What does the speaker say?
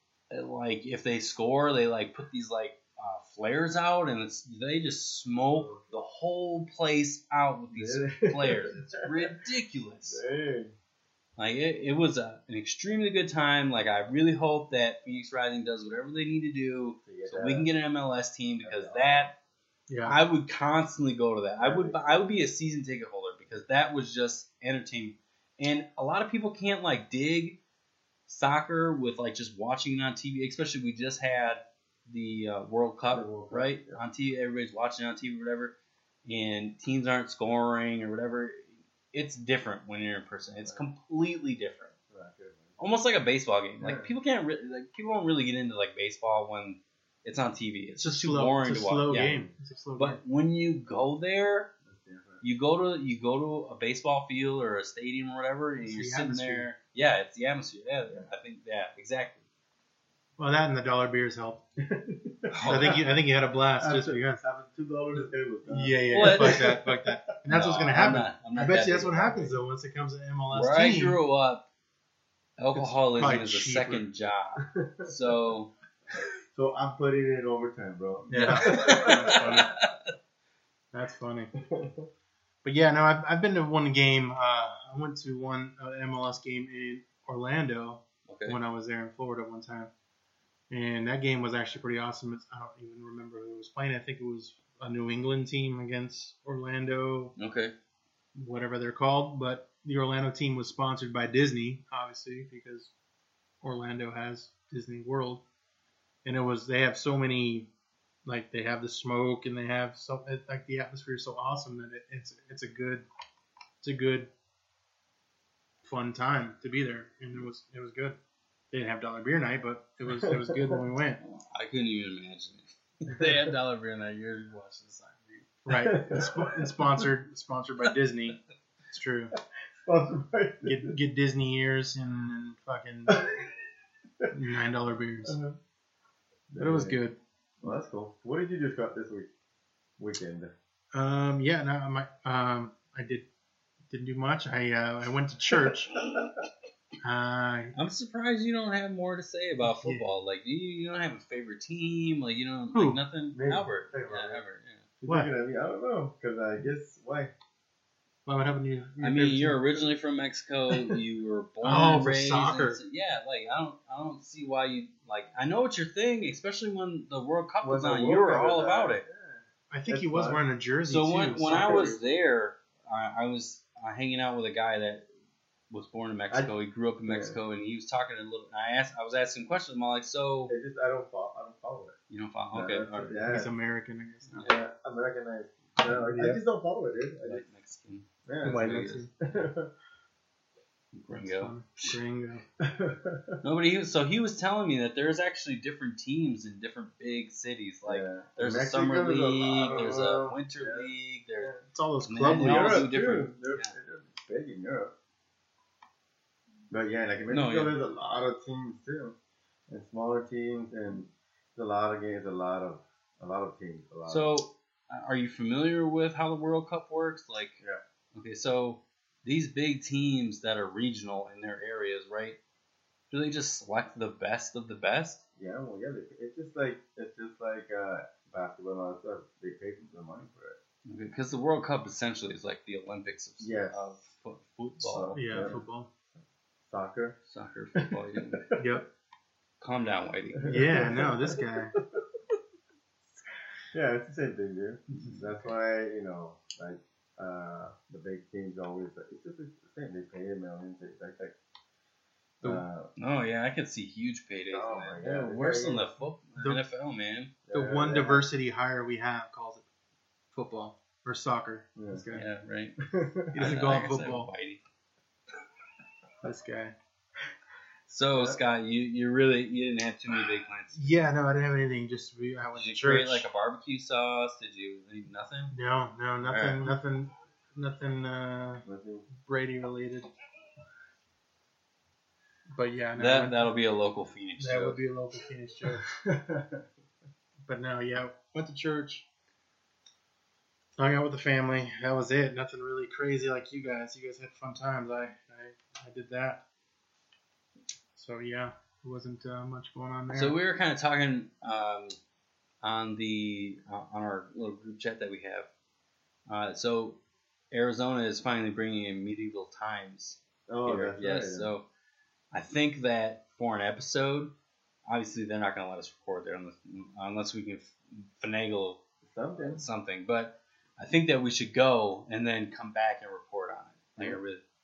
uh, like if they score, they like put these like uh, flares out, and it's they just smoke the whole place out with these Really? flares. It's ridiculous. Dang. Like it, it was a, an extremely good time. Like I really hope that Phoenix Rising does whatever they need to do To get so that. we can get an MLS team because Yeah. that Yeah. I would constantly go to that. I would bu- I would be a season ticket holder because that was just entertainment. And a lot of people can't like dig soccer with like just watching it on TV. Especially we just had the uh, World Cup The World Cup, right yeah. on TV. Everybody's watching it on TV, or whatever, and teams aren't scoring or whatever. It's different when you're in person. It's Right. completely different Not good, man. almost like a baseball game. Like Yeah. people can't re- like people don't really get into like baseball when it's on TV. It's just too slow, boring it's a to watch. slow Yeah. game. It's a slow game. But when you go there, That's different. you go to you go to a baseball field or a stadium or whatever, and It's you're the sitting atmosphere. there. Yeah, it's the atmosphere. Yeah, Yeah. I think yeah, exactly. Well, that and the dollar beers helped. I Oh, think you, I think you had a blast. Just After- because. after two dollars a table. huh? Yeah, yeah. Well, fuck it- that. Fuck that. And that's what's no, gonna I'm happen. not- I'm I not bet that you that's big what of a happens fan. though once it comes to MLS Where I team. grew up, alcoholism probably is a cheaper. second job. So So I'm putting it in overtime, bro. Yeah. That's funny. That's funny. But yeah, no, I've, I've been to one game. Uh, I went to one uh, MLS game in Orlando okay, when I was there in Florida one time, and that game was actually pretty awesome. It's, I don't even remember who was playing. I think it was a New England team against Orlando, okay, whatever they're called. But the Orlando team was sponsored by Disney, obviously, because Orlando has Disney World, and it was they have so many, like they have the smoke and they have so it, like the atmosphere is so awesome that it, it's it's a good it's a good fun time to be there, and it was it was good. They didn't have dollar beer night, but it was it was good when we went. I couldn't even imagine it. they have dollar beer night. You're watching soccer. Right, it's, sp- it's sponsored sponsored by Disney. It's true. Get get Disney ears and, and fucking nine dollar beers. Oh, But it was good. Uh-huh. Well, that's cool. What did you just got this week? Weekend. Um, yeah, no, I might- um, I did didn't do much. I uh, I went to church. uh, I'm surprised you don't have more to say about football. Like you, you don't have a favorite team. Like you don't Who? like nothing. Me. Albert. Hey, Yeah, Robert. Albert. Yeah. She's What? looking at me. I don't know, because I guess why? well, what happened to you? I mean, you're originally from Mexico. You were born Oh, and for raised. in- soccer. yeah, like I don't, I don't see why you like. I know it's your thing, especially when the World Cup was When the on. You World were Cup all is about on, it. I think he That's was fine. wearing a jersey. So too, when when I soccer. was there, I, I was uh, hanging out with a guy that was born in Mexico. he grew up in Yeah. Mexico, and he was talking a little. And I asked, I was asking questions. I'm all like, so It's just I don't follow. I don't follow it. you know, fine, Oh, okay, That's- all right. yeah. he's American, I guess. Now. Yeah, Americanized. No, like, I Yeah. just don't follow it, dude. I Like just, Mexican. yeah. White it's Mexican. weird. Gringo. That's fun. Gringo. Nobody. He was, so he was telling me that there's actually different teams in different big cities. Like Yeah. there's a Mexico summer is a lot league, of, there's uh, a winter yeah. league. There's It's all those Man, club they all leagues. do different. Europe, too. They're, Yeah. they're big in Europe. But yeah, like in No, Mexico, yeah. there's a lot of teams too, and smaller teams, and there's a lot of games, a lot of, a lot of teams, a lot. of, So, uh, are you familiar with how the World Cup works? Like, Okay, so these big teams that are regional in their areas, right? Do they just select the best of the best? yeah, well, yeah, they, it's just like it's just like uh, basketball and all that stuff. They pay them the money for it. because the World Cup essentially is like the Olympics of, Yes. of fo- football, Yeah, Yeah, Yeah. football. Soccer. soccer, football. yeah. Yep. Calm down, Whitey. Yeah, no, this guy. Yeah, it's the same thing, dude. Mm-hmm. That's why you know, like uh, the big teams always it's just the same. They pay millions. They like like. The- uh, Oh yeah, I could see huge paydays. Oh, in my that. God. They're worse than the football, The- NFL, man. The yeah, one yeah. diversity hire we have calls it football or soccer. Yeah. This guy. Yeah, right. He doesn't I- call I it guess I'm football. Whitey. This guy. So Yeah. Scott, you you really you didn't have too many big plans. Yeah, no, I didn't have anything. Just we, I went Did to you church. create like a barbecue sauce? Did you leave nothing? no, no, nothing, Alright. nothing, nothing uh, Nothing. Brady related. But yeah, no, I That went- that'll be a local Phoenix. that show. would be a local Phoenix joke. but no, yeah, went to church. Hung out with the family. That was it. Nothing really crazy like you guys. You guys had fun times. I I, I did that. So yeah, it wasn't uh, much going on there. So we were kind of talking um, on the uh, on our little group chat that we have. Uh, so Arizona is finally bringing in medieval times. Oh, here. that's yes. right. So I think that for an episode, obviously they're not going to let us record there unless, unless we can finagle something. something. But I think that we should go and then come back and report on it. Like, I really-